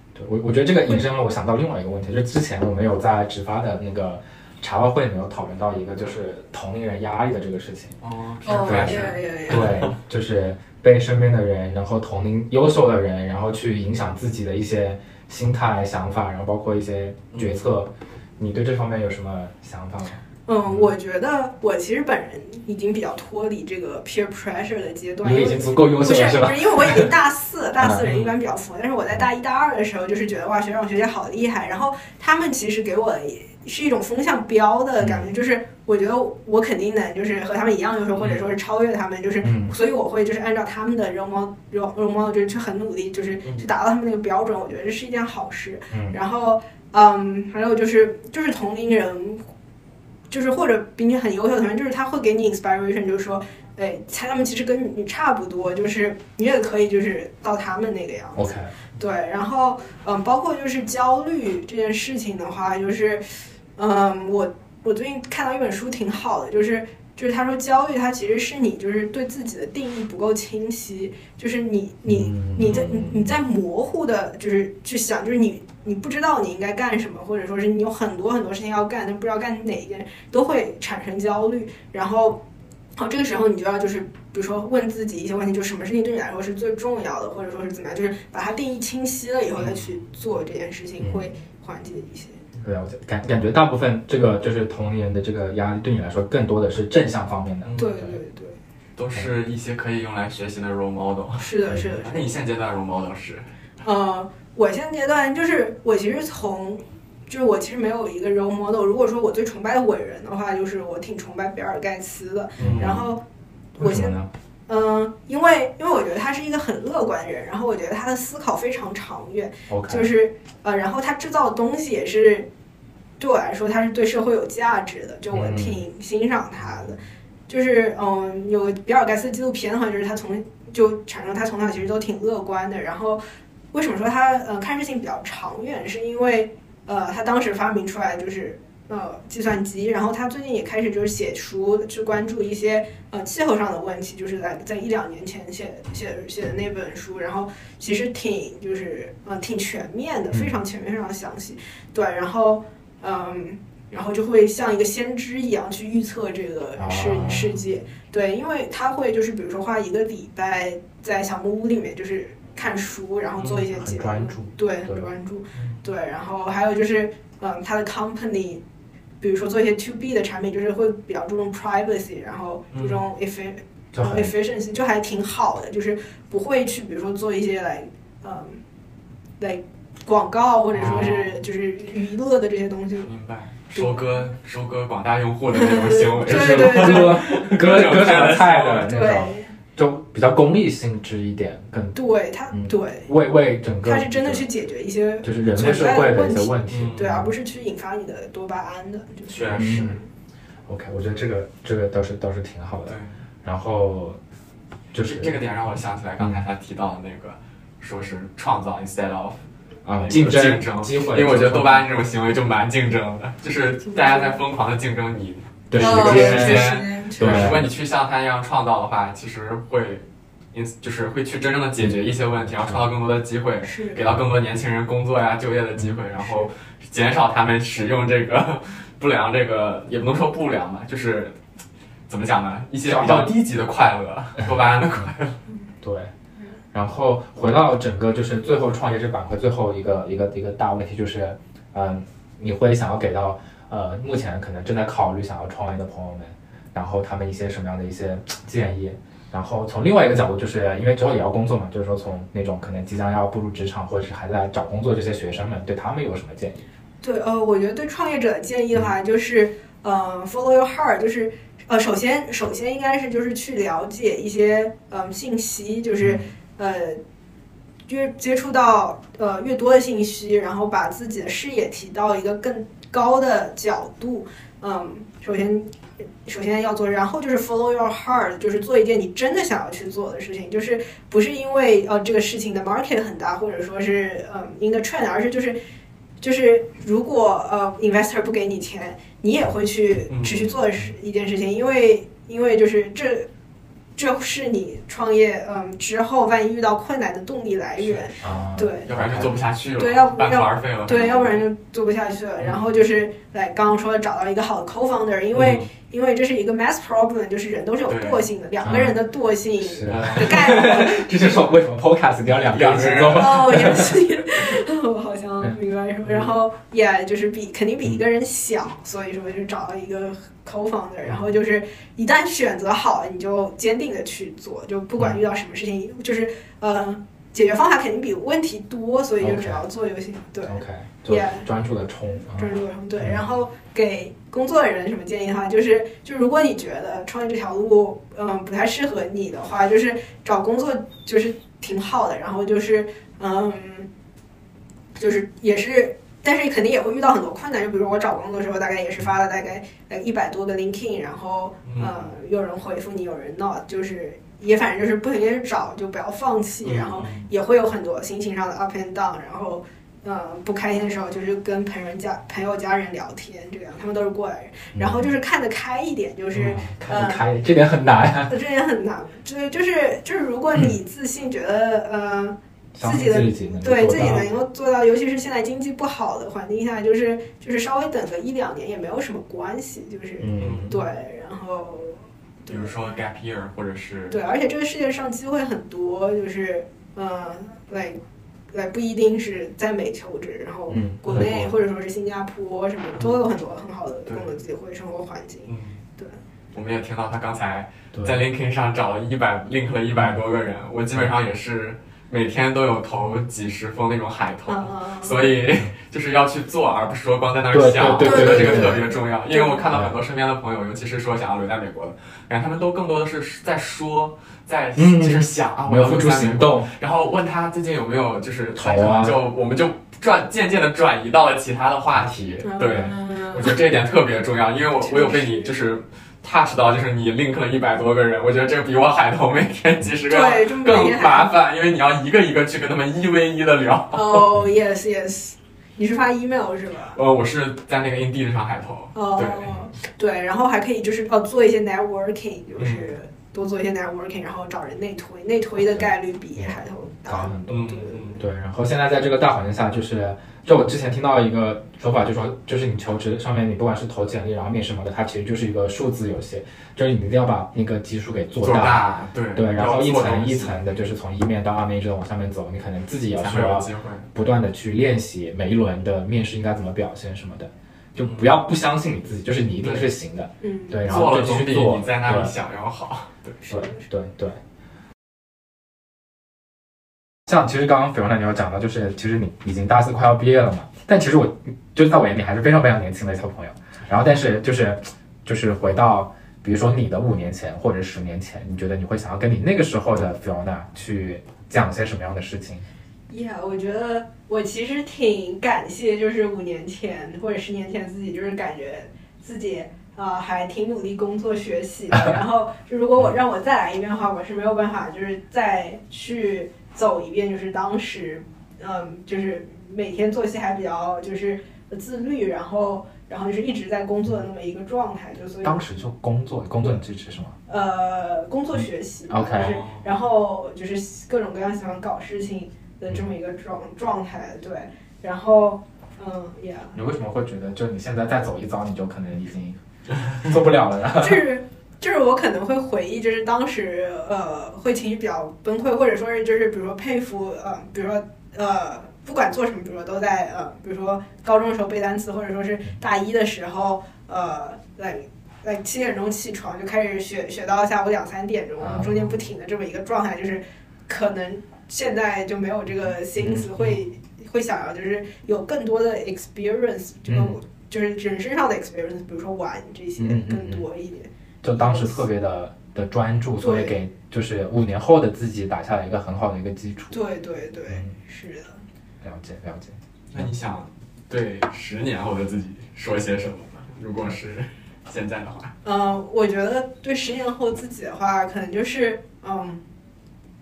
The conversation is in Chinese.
对我，我觉得这个引申让我想到另外一个问题，就是之前我们有在直发的那个茶话会里面有讨论到一个就是同龄人压力的这个事情。哦，哦对，也是也也对，就是被身边的人，然后同龄优秀的人，然后去影响自己的一些心态、想法，然后包括一些决策。你对这方面有什么想法吗？嗯，我觉得我其实本人已经比较脱离这个 peer pressure 的阶段，你因已为经足够优不秀是了，不吧？嗯是，因为我已经大 四，大四人一般比较佛，但是我在大一大二的时候，就是觉得哇，学长学姐好厉害，然后他们其实给我是一种风向标嗯的感觉，就是我觉得我肯定能就是和他们一样优秀，或者说是超越他们，就是嗯所以我会就是按照他们的 role model role model 就是去很努力，就是嗯去达到他们那个标准，我觉得这是一件好事。嗯然后，嗯，还有就是就是同龄人，就是或者比你很优秀的人，就是他会给你 inspiration，就是说，哎，他们其实跟你差不多，就是你也可以就是到他们那个样子。 OK，对，然后嗯，包括就是焦虑这件事情的话，就是嗯，我我最近看到一本书挺好的，就是就是他说焦虑它其实是你就是对自己的定义不够清晰，就是你你嗯你在你你在模糊的，就是去想，就是你你不知道你应该干什么，或者说是你有很多很多事情要干，但不知道干哪一件，都会产生焦虑，然后。好，这个时候你就要就是，比如说问自己一些问题，就什么事情对你来说是最重要的，或者说是怎么样，就是把它定义清晰了以后再去做这件事情，嗯会缓解一些。了解。啊感感觉大部分这个就是同龄人的这个压力，对你来说更多的是正向方面的。嗯对对对，都是一些可以用来学习的 role model。是的，是的，是的那你现阶段 role model 是？呃，我现阶段就是我其实从，就是我其实没有一个 role model。如果说我最崇拜的伟人的话，就是我挺崇拜比尔盖茨的。嗯然后我为什现么呢？嗯，因为因为我觉得他是一个很乐观的人，然后我觉得他的思考非常长远， OK，就是呃，然后他制造的东西也是对我来说，他是对社会有价值的，就我嗯挺欣赏他的。就是嗯，有个比尔盖茨纪录片的话，就是他从就产生他从小其实都挺乐观的。然后为什么说他呃看事情比较长远，是因为呃他当时发明出来就是。呃，计算机，然后他最近也开始就是写书，去关注一些呃气候上的问题，就是在在一两年前写写写的那本书，然后其实挺就是呃挺全面的，嗯非常全面，非常详细。对，然后嗯，然后就会像一个先知一样去预测这个世、啊世界。对，因为他会就是比如说花一个礼拜在小木屋里面就是看书，然后做一嗯些很结论，专注。对，很对专注嗯，对。然后还有就是嗯，他的 company。比如说做一些 to B 的产品，就是会比较注重 privacy，然后注重 efficient，、嗯就很 efficiency 就还挺好的，就是不会去比如说做一些来嗯来广告或者说哦是就是娱乐的这些东西。明白，收割收割广大用户的这种行为 对就是是割对割割什么菜的那种，对就比较功利性质一点，更对，他嗯对为为整个他是真的去解决一些就是人类社会的一些问题嗯，对，而不是去引发你的多巴胺的。就是确实，嗯 OK，我觉得这个这个倒是倒是挺好的对。，然后这就是这个点让我想起来刚才他提到的那个，说是创造 instead of 啊，竞竞争争机会，因为我觉得多巴胺这种行为就蛮竞争的，就是大家在疯狂的竞争你。对时嗯间时时间间对如果你去像他一样创造的话，其实会，因就是会去真正的解决一些问题，然后创造更多的机会，是给到更多年轻人工作呀、就业的机会，然后减少他们使用这个不良这个，也不能说不良吧，就是怎么讲呢，一些比较低级的快乐，多巴胺的快乐。对。然后回到整个就是最后创业这板块最后一个一个一个大问题就是，嗯，你会想要给到呃目前可能正在考虑想要创业的朋友们，然后他们一些什么样的一些建议？然后从另外一个角度，就是因为之后也要工作嘛，就是说从那种可能即将要步入职场或者是还在找工作这些学生们，对他们有什么建议？对，呃，我觉得对创业者的建议的话，就是，呃，follow your heart，就是，呃，首先，首先应该是就是去了解一些，嗯，信息，就是，呃，越接触到呃越多的信息，然后把自己的视野提到一个更高的角度，嗯，首先。首先要做，然后就是 follow your heart，就是做一件你真的想要去做的事情，就是不是因为呃这个事情的 market 很大，或者说是嗯 in the trend，而是就是就是如果呃 investor 不给你钱，你也会去持续做的事一件事情，因为因为就是这这是你创业嗯之后万一遇到困难的动力来源。啊，对，要不然就做不下去了，对要不半途而废了，对，要不然就做不下去了。然后就是来刚刚说的找到一个好的 co-founder，因为、因为这是一个 mass problem，就是人都是有嗯对惰性的，两个人的惰性是，的概率。这就是为什么 podcast 一定要两个人一起做。哦，也是，我好像明白什么。然后也就是比肯定比一个人小，所以说就找了一个 co-founder，然后就是呃一旦选择好了，你就坚定的去做，就不管遇到什么事情，就是呃。解决方法肯定比问题多，所以就只要做就行。对， OK，就 Yeah 专注的冲。啊专注什么对，嗯然后给工作的人什么建议的话，就是就是如果你觉得创业这条路嗯不太适合你的话，就是找工作就是挺好的，然后就是嗯就是也是。但是肯定也会遇到很多困难，就比如我找工作的时候，大概也是发了大概呃一百多个 LinkedIn，然后嗯呃有人回复你，有人 not，就是也反正就是不停的找，就不要放弃，嗯然后也会有很多心情上的 up and down，然后嗯，不开心的时候就是跟朋友家朋友家人聊天，这样他们都是过来人，然后就是看得开一点，就是嗯呃看得开，这点很难 啊。这也很难，就是就是就是如果你自信觉得呃自己的自己能够对嗯做自己到能够做到，尤其是现在经济不好的环境下，就是就是稍微等个一两年也没有什么关系，就是嗯，嗯，对，然后比如说 gap year 或者是对，而且这个世界上机会很多，就是嗯，来来不一定是在美求职，然后嗯国外内国或者说是新加坡什么的，都有很多很好的工作机会、生活环境。嗯，对，我们也听到他刚才对在 LinkedIn 上找了一百 link 了一百多个人，我基本上也是每天都有投几十封那种海投，嗯，所以 就是要去做，而不是说光在那儿对想。对我觉对得这对个对特别重要，对因为我看到很多身边的朋友，尤其是说想要留在美国的，感觉他们都更多的是在说，在嗯就是想啊，我没有要付留出在美行国嗯动，然后问他最近有没有就是好可啊能就我们就转渐渐的转移到了其他的话题，对。嗯我觉得这一点特别重要，因为我我有被你就是 touch 到，就是你 link 了一百多个人，我觉得这比我海投每天几十个要对，这么更厉害。麻烦，因为你要一个一个去跟他们一 v 一的聊。哦，yes yes，你是发 email 是吧？呃，我是在那个 Indeed 上海投，哦对，对，然后还可以就是哦做一些 networking，就是多做一些 networking，然后找人内推，内推的概率比海投高大。很多。嗯对嗯，对，然后现在在这个大环境下，就是就我之前听到一个说法，就说就是你求职上面，你不管是投简历，然后面试什么的，它其实就是一个数字游戏，就是你一定要把那个基数给做做大，对对，然后一要做东层西一层的，就是从一面到二面一直往上面走，你可能自己也才是会有要机会。不断的去练习每一轮的面试应该怎么表现什么的，就嗯不要不相信你自己，就是你一定是行的，嗯，对，然做后了就继总续比做，你在那里想要好。是对的。对对。像其实刚刚斐文娜你有讲到，就是其实你已经大四快要毕业了嘛，但其实我就是在我眼里还是非常非常年轻的小朋友。然后但是就是就是回到比如说你的五年前或者十年前，你觉得你会想要跟你那个时候的斐文娜去讲些什么样的事情？ Yeah，我觉得我其实挺感谢，就是五年前或者十年前自己，就是感觉自己呃还挺努力工作学习的。然后 就如果我让我再来一遍的话，我是没有办法就是再去走一遍，就是当时嗯，就是每天作息还比较就是自律，然后然后就是一直在工作的那么一个状态，就所以当时就工作工作你支持是吗？呃工作学习吧 OK 就是哦嗯然后就是各种各样喜欢搞事情的这么一个状状态，对，然后嗯也你为什么会觉得就你现在再走一遭，你就可能已经做不了了 呢？就是就是我可能会回忆，就是当时呃会情绪比较崩溃，或者说是就是比如说佩服呃，比如说呃不管做什么，比如说都在呃，比如说高中的时候背单词，或者说是大一的时候呃来。来七点钟起床就开始学，学到下午两三点钟啊，中间不停的这么一个状态，就是可能现在就没有这个心思，嗯会会想要就是有更多的 experience，这个嗯就是人身上的 experience，比如说玩这些嗯嗯嗯更多一点。就当时特别的的专注，所以给就是五年后的自己打下了一个很好的一个基础。对对对，嗯是的，了解了解。那你想对十年后的自己说些什么呢？如果是现在的话，嗯，我觉得对十年后自己的话，可能就是嗯